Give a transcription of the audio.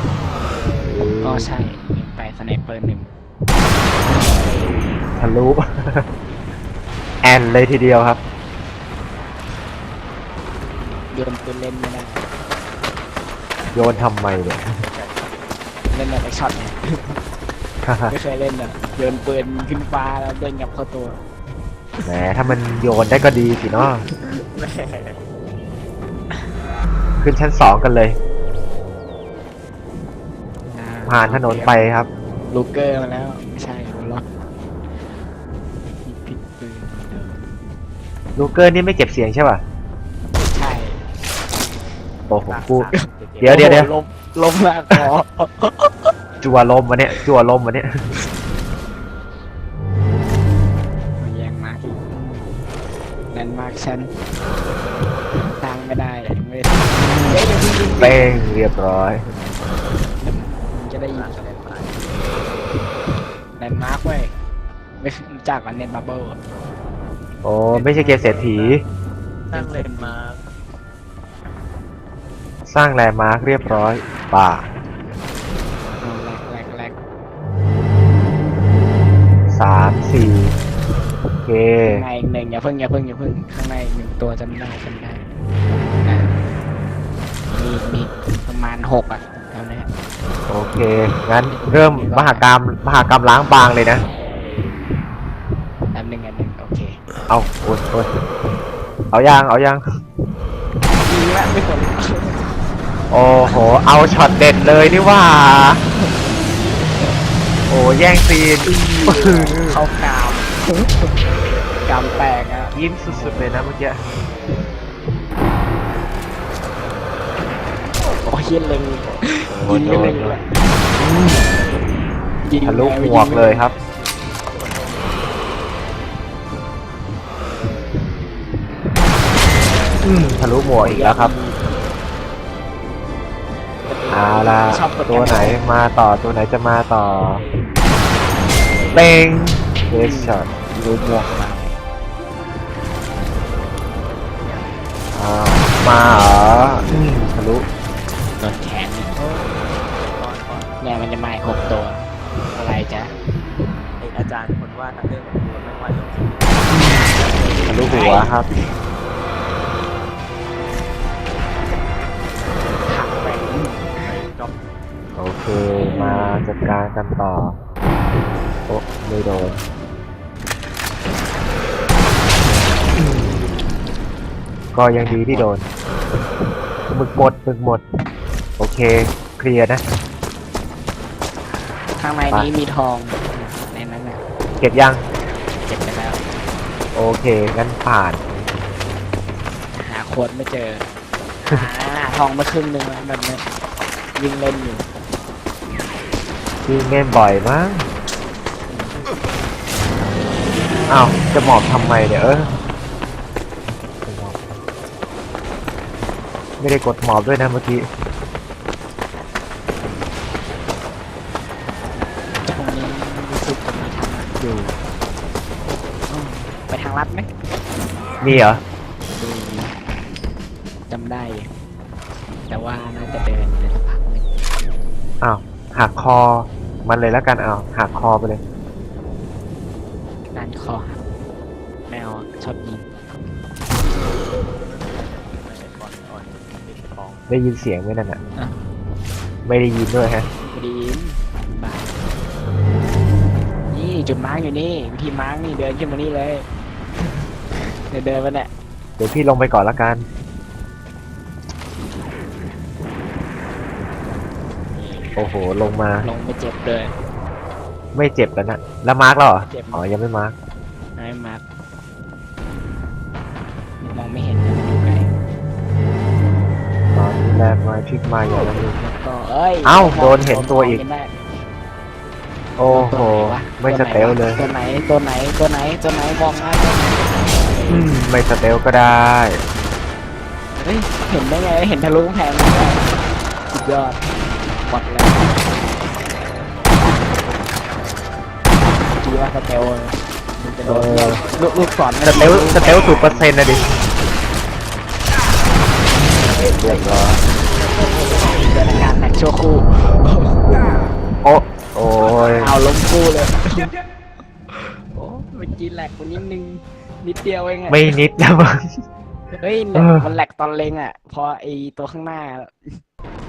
ก็ใช่ยิงไปสไนเปอร์หนึ่ง ทะลุ แอนเลยทีเดียวครับ โยนปืนเล่นไม่ได้โยนทำไมเนี่ย เล่นแบบช็อตเนี่ยไม่เคยเล่นอะโยนปืนขึ้นฟ้าแล้วเด้งกลับเข้าตัวแหมถ้ามันโยนได้ก็ดีสิเนาะแม่ขึ้นชั้นสองกันเลย ผ่านถนนไปครับ ลูเกอร์มาแล้ว ไม่ใช่ ลูเกอร์นี่ไม่เก็บเสียงใช่ป่ะใช่โอ้ผมพูดเดี๋เดี๋ยยววเดี๋ยวเดี๋ยวโอ้โหลมลมลากคอจัวลมมาเนี่ยจัวลมมาเนี่ยมาแย่งมาอีกแลนด์มาร์คฉันตั้งไม่ได้ยังไม่ได้เอ๊ะยังยิงเป้งเรียบร้อยจะได้ยิงแลนด์มาร์คแลนด์มาร์คเว้ยไม่รู้จักวันเน็ตบับเบิ้ล โอ้ไม่ใช่เกมเศรษฐีตั้งเลนด์มาร์คสร้างแลนด์มาร์คเรียบร้อยป่าแรกแรกแรกสามสี่โอเคข้างในอีกหนึ่งอย่าเพิ่งอย่าเพิ่งอย่าเพิ่งข้างในอีกหนึ่งตัวจำได้จำได้อะมีมีประมาณหกอะแถวเนี้ยโอเค งั้นเริ่มมหากรรมมหากรรมล้างบางเลยนะ แป๊บหนึ่งอันหนึ่งโอ เคเอาโอ้ยโอ้ยเอายางเอายางดีละไม่สนโอ้โห เอาช็อตเด็ดเลยนี่หว่า โอ้แย่งซีนเข้ากามกามแตกอะยิ้มสุดๆเลยนะเมื่อกี้โอ้ยเหี้ยเล็งโอ้ยิงโดไม่นเล็งเลยยิงทะลุแวหมวกเลยครับ อืมทะลุหมวกอีกแล้วครับเอาละชอบกดตัวไหนมาต่อตัวไหนจะมาต่อเต็งเดชช็อตรู้หมวกมาอ่ามาเหรออืมทะลุโดนแขนอีกก่อนก่อนเนี่ยมันจะมาอีกหกตัว อะไรจ๊ะไออาจารย์คนว่าดเรื่องของคุณไม่ว่าดเรื่องจริงทะลุหัวครับ เคมาจัดการกันต่อ โอ้ไม่โดนอืมก็ยังดีที่โดนหมึกหมดหมึกหมด โอเค เคลียร์นะ ข้างในนี้มีทองในนั้นน่ะเก็บยังเจ็บไปแล้ว โอเค งั้นผ่าน หาโค้ดไม่เจอ หาทองมาครึ่งหนึ่งแล้วแบบเนี้ยยิงเล่นอยู่ วิ่งเล่นบ่อยมั้งอ้าวจะหมอบทำไมเนี่ยเออจะหมอบไม่ได้กดหมอบด้วยนะเมื่อกี้ตรงนี้รู้สึกจะมีทางลัดอยู่อืมไปทางลัดไหมมีเหรอดูจำได้อยู่แต่ว่าน่าจะเดินไปสักพักหนึ่งอ้าวหักคอ มันเลยแล้วกันอ้าวหักคอไปเลยด้านคอหักแมวอะชอบยิงไม่ใช่ก่อนก่อนติดของได้ยินเสียงไหมนั่นอะ อะไม่ได้ยินด้วยฮะไม่ได้ยินบายนี่จุดมาร์กอยู่นี่วิธีมาร์กนี่เดินขึ้นมานี่เลยเดินเดินมาเนี่ยเดี๋ยวพี่ลงไปก่อนละกัน โอ้โห ลงมา ลงไม่เจ็บเลย ไม่เจ็บแล้วนะ แล้วมาร์กแล้วเหรอ เจ็บ อ๋อ ยังไม่มาร์กไม่มาร์กมองไม่เห็นนะมันอยู่ไกลตอนนี้แลนด์มาทริกมาอย่างนั้นเอง แล้วก็เอ้ยเอ้าโดนเห็นตัวอีกโดนมงเห็นได้โอ้โห ตัวไหนวะไม่สเตลเลยตัวไหนตัวไหนตัวไหนตัวไหนมองมาตัวไหนอืมไม่สเตลก็ได้ เฮ้ยเห็นได้ไงเห็นทะลุกำแพงมาได้สุดยอดบอดแวคิดว่าสเตลมันจะโดนเออลูกลูกศรสเตลสเตลสูตรเปอร์เซ็นต์นะดิเรียบร้อยเกิดอาการแตกชั่วคู่โอ้โอ้ยเอาล้มคู่เลยโอ้เมื่อกี้แหลกกว่านิดนึงนิดเดียวเองอะไม่นิดนะมึงเฮ้ยเออมันแหลกตอนเล็งอะ พอไอตัวข้างหน้า